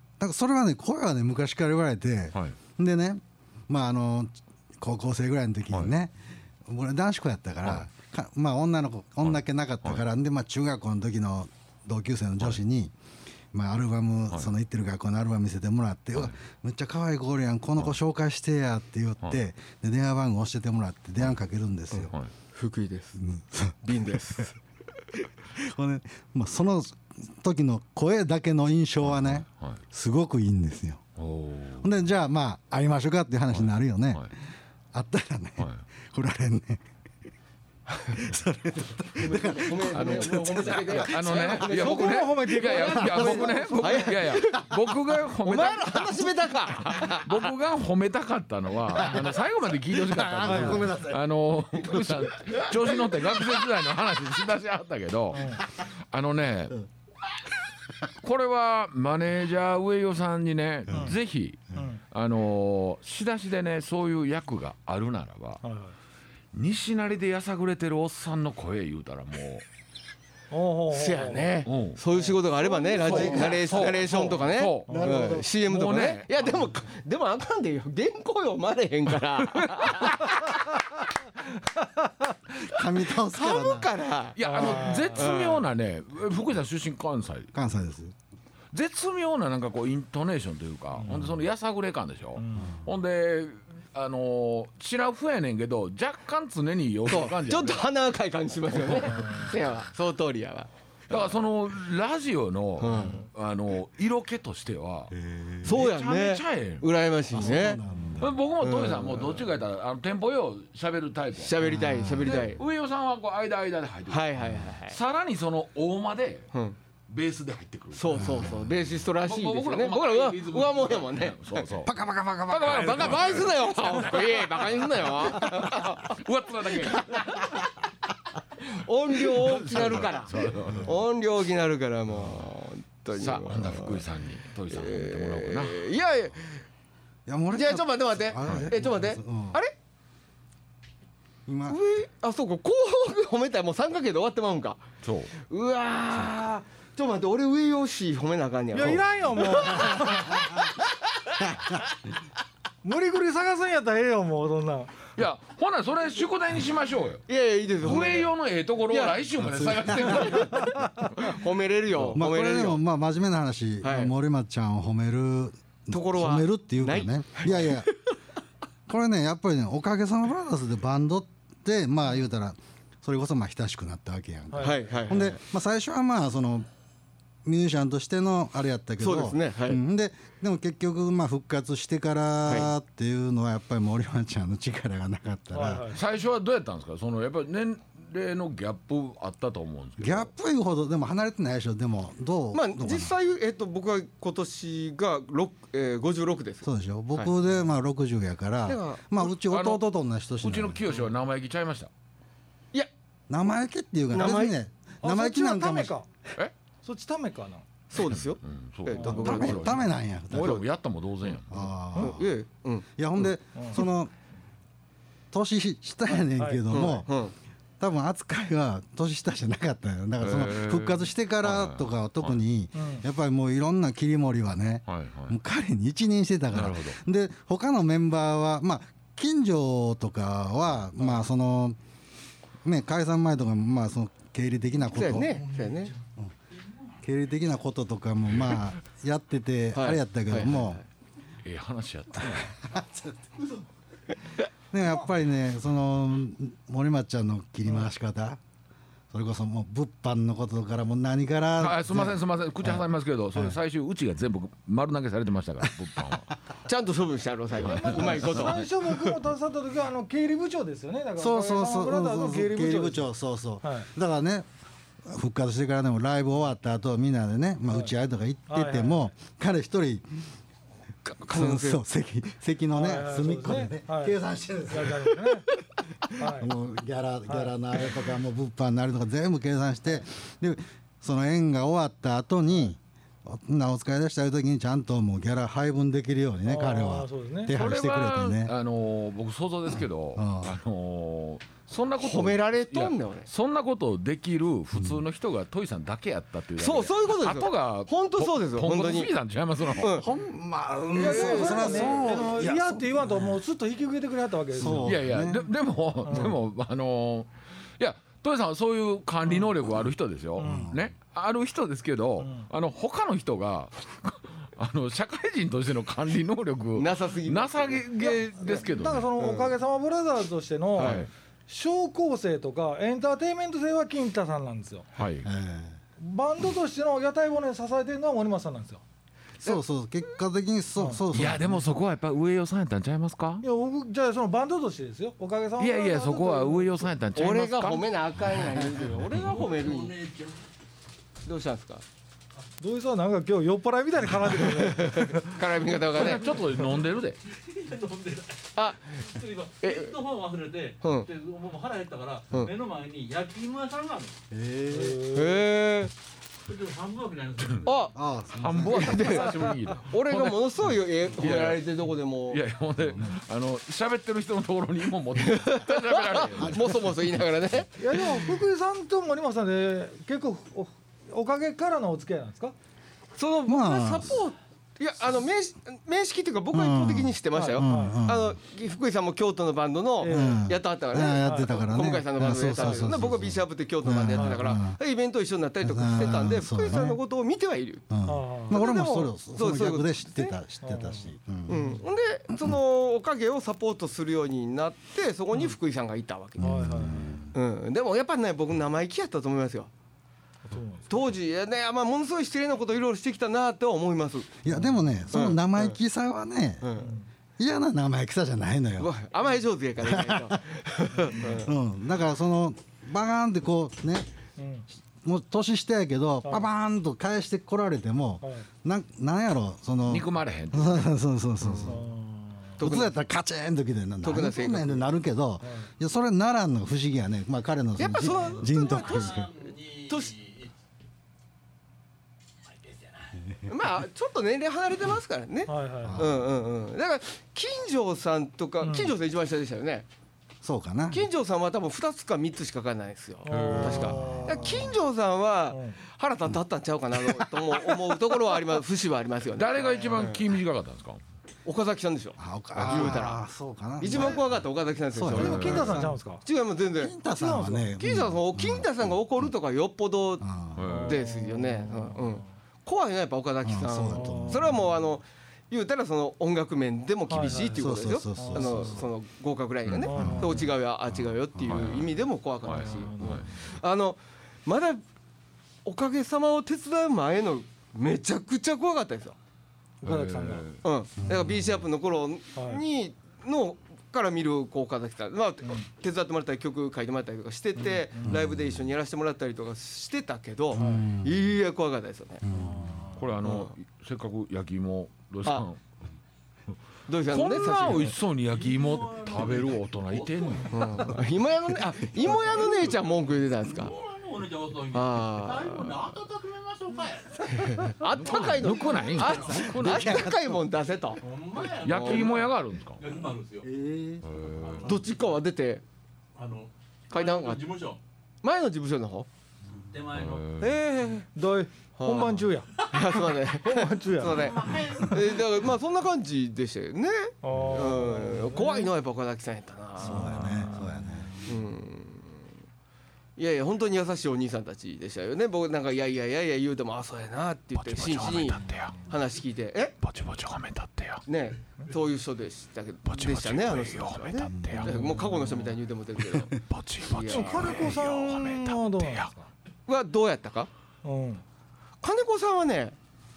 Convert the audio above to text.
らそれはね声はね昔から言われてはいでねまああの高校生ぐらいの時にね俺男子校やったかはらかまあ女の子女系なかったからんでまあ中学校の時の同級生の女子にまあアルバムその行ってる学校のアルバム見せてもらって「うわめっちゃ可愛い子おるやんこの子紹介してや」って言ってで電話番号教えてもらって電話かけるんですよはい福井です瓶ですこれまあ、その時の声だけの印象はね、はいはいすごくいいんですよおおほんでじゃあまあ会いましょうかっていう話になるよね、はいあったらね、はい来られんねごめんあの、ごめんごめんごめんあのね、いや、僕ね、そこも褒めていいくやいや、いや僕ね、僕いやいや、僕が褒おめ前らた、話しめたか僕が褒めたかったのは、あの、最後まで聞いてほしかったんですよ。ごめんなさいあの、福さん、調子乗って学生時代の話しだしあったけど、あのね。これはマネージャー上与さんにね、ぜひ、んあの仕出しでねそういう役があるならばはいはい西成でやさぐれてるおっさんの声言うたらもおうおうおうせやねう、うん、そういう仕事があればねラジナレーシそうナレーションとかねそううん CM とかもうねねいやでもでもあかんでよ原稿読まれへん から噛み倒すか噛らむなからいやあの絶妙なね福井さん出身関西関西です絶妙ななんかこうイントネーションというか、ほんでそのやさぐれ感でしょ、ほんであのー、シラフやねんけど若干常に様子の感じちやょっねと鼻赤い感じしますよねせやわその通りやわだからそのラジオの、あの色気としては、そうやんめねちゃめちゃええ羨ましいね僕もトミさんもどっちか言ったらあのテンポよう喋るタイプや喋りたい喋りたいで上尾さんはこう間間で入ってくる、はいはいはいはいさらにその大間でうんベースで入ってくるそうそうそうベーシストらしいですよね僕僕らら上細かいリズム上もんやもんねそうそうパカパカパカバパカバカカバカバカにすんなよいえバカにすんなよ上っ面だけ音量大きなるから音量大きなるからもう本当にさあ、ほんなら福井さんに、鳥さんに褒めてもらおうかな。えーいやいやいやもう俺じゃあちょっと待ってあ待っれてえちょっと待ってうんあれ今上あそうか後半褒めたいもう三か月で終わってまうんかそう。うわーちょっと待って俺上よし褒めなあかんねいややいらんよ もう無理くり探すんやったらええよもうそんなんいや、ほな、それ宿題にしましょうよ。いやいやいいですよ褒上め用のええところを来週まで探してるから。褒めれるよまあ褒こめれれるでよもまあ真面目な話、はい森松ちゃんを褒めるところは褒めるっていうかなねいやいやこれねやっぱりねおかげさまブラザーズでバンドってまあ言うたらそれこそまあ親しくなったわけやんか、はいはいはいほんで、まあ、最初はまあそのミュージシャンとしてのあれやったけどそうですねはいうんででも結局まあ復活してからはっていうのはやっぱり森松ちゃんの力がなかったら、はいはい最初はどうやったんですか。その、やっぱり年齢のギャップあったと思うんですけど。ギャップいうほどでも離れてないでしょでもどう、まあどうかな実際えっと僕は今年が六えー56ですそうでしょ僕でまあ60やから、だからまあうち弟と同じ年うなちのの清は生意気ちゃいました。いや生意気っていうか生別意気にねあ生意気なんかもそっちはえ。そっちためかなそうですようん、そえう。っと僕ダらメダメなんや俺らもやったも同然やん。あうんあいえうんいやほんで、その年下やねんけども、うん多分扱いは年下じゃなかったよだからそのへー復活してからとかは特にはいうんやっぱりもういろんな切り盛りはねはい、はもう彼に一任してたかなるほらで他のメンバーはまあ近所とかはまあそのね解散前とかもまあその経理的なこそうやとねそうやね経理的なこととかもまあやっててはいあれやったけどもい。ええ話やったな。ねやっぱりねその森松ちゃんの切り回し方それこそもう物販のことからもう何からあ、すみません、すみません、口挟みますけど、それ最終うちが全部丸投げされてましたから、物販は。ちゃんと処分してやろう 最後うまいこと最初僕も携わった時はあの経理部長ですよねだからそうそうそうブラザーズの経理部長経理部です長そうそう、はだからね復活してからでもライブ終わった後みんなでね、まあ、打ち合いとか行ってても、彼一人可能性そう席席のねはいはい隅っそこでうでねすねはい計算してるんですよやりたいですねはいもうギャラギャラのあれとかもう物販のあれとか全部計算してでその縁が終わった後におなお使い出した時にちゃんともうギャラ配分できるようにねあー彼はそうですね手こ配れしてくれてねはあのー僕想像ですけど、うんあのーそんなこ褒とめられとんねんいや俺そんなことできる普通の人がトイさんだけやったっていうだけでそうそういうことですよ後が本当そうですよポン本コ当ツにすぎたんちゃいますの、うほんまあ、うんいやいやそうそりゃねあのそういやって言わんともうずっと引き受けてくれはったわけですそよういやいや、ねででも、でもあのーいやトイさんはそういう管理能力がある人ですよ、ねある人ですけど、あの他の人が あの社会人としての管理能力なさすぎるなさげですけど、ね、だからそのおかげさまブラザーズとしてのはい小構成とかエンターテインメント性は金太さんなんですよはいええバンドとしての屋台骨支えてるのは森松さんなんですよそうそう結果的にそうそうそいうやでもそこはやっぱ上予さんやったんちゃいますかいや僕じゃあそのバンドとしてですよおかげさまいやいやそこは上予さんやったんちゃいま俺すかが褒めなあかんやん言うけど俺が褒めるんどうしたん ですか土井さんなんか今日酔っ払いみたいに絡んでるよね絡み方がねちょっと飲んでるであ ちょっと今えペットファン忘れて、うんでもう腹減ったから、うん目の前に焼き芋屋さんがあるへえそれでも半分わけないんですよあああ半分は久しぶりにいや俺がものすごいえ褒められてるとこでもいやほんであの喋ってる人のところに芋持って絶対食べられへんもそもそ言いながらねいやでも福井さんと森松さんで結構おおかげからのお付き合いなんですかその僕まサあポートいやあの名刺名識っていうか僕は一方的に知ってましたよ、うんうんうんあの福井さんも京都のバンドのええやったあったかええらね、やってたからね今回さんのバンドでやったんですけど僕は B シャープって京都のバンドやってたうんからイベント一緒になったりとかしてたんでうんそう福だ井ねさんのことを見てはいる、うんああまあ俺もそでれもをそのそういうこ逆とでで知すってねた知ってたしうんうん、ほんでそのおかげをサポートするようになってそこに福井さんがいたわけで、はいはいうん、でもやっぱね僕生意気やったと思いますよそうなんです当時いやね、まあ、ものすごい失礼なこといろいろしてきたなとは思います、いやでもねその生意気さはねうん、嫌な生意気さじゃないのよ、甘え上手やから意 外とうん、だからそのバカーンってこうねうんもう年下やけどパパーンと返してこられてもはいなんなんやろその憎まれへんそう そうそうそうそうあ普通やったらカチーンときてな得な性格なんでこんなんでなるけどいやそれならんのが不思議やねまあ彼のそやっぱそのの人人徳というか2年まあちょっと年齢離れてますからねあはいはいはうんうんうんだから金城さんとか、金城さん一番下でしたよねそうかな金城さんは多分2つか3つしか書かないんですよいああ確かだから金城さんはうん腹立ったったんちゃうかなとも思うところはあります節はありますよね誰が一番気短かったんですか岡崎さんでしょあおか言うたらあそうかな一番怖かった岡崎さんですよそうそやそれでも金太さんちゃうんですかれ違いも全然金太さんはね金太さんは金太さんが怒るとかよっぽどうんうんですよねうんうん怖いなやっぱ岡崎さあそうだんと思うそれはもうあの言うたらその音楽面でも厳しいっていうことですよそうそうそうあそうのその合格ラインがねうんそう違うよあ違うよっていう意味でも怖かはっいたしはいあのまだおかげさまを手伝う前のめちゃくちゃ怖かったですよ。岡崎さんがえうん、だから B シャープの頃にのから見るこう岡崎さん、まあ、手伝ってもらったり曲書いてもらったりとかしてて、ライブで一緒にやらせてもらったりとかしてたけど、いや怖かったですよね。ーこれあのせっかく焼き芋どうしたんどうしたのこねんな美味しそうに焼き芋食べる大人いてんの刺 身芋屋のねあ芋屋の姉ちゃん文句言ってたんですか。あのお姉ちゃん遅いんであ最後に温めましょうかいああったかいのぬくないんああったかいもん出せとほんまやな焼き芋屋があるんですか焼き芋あるんですよどっちかは出てあの階段が事務所前の事務所の方手前のええ土井本番中やあすいません本番中やすいませんえだからまあそんな感じでしたよねあーうん怖いのはやっぱ岡崎さんやったなそうやねそうやねいやいや本当に優しいお兄さんたちでしたよね僕なんか「いやいやいやいや」言うても「あそうやな」って言って真摯に話聞いてえぼちぼち褒めたってよねそういう人でしたけどでしたねあの人たちはねてだからもう過去の人みたいに言うてもうてるけど ぼちぼちでも金子さんはどうなんですかはどうやったかうん金子さんはね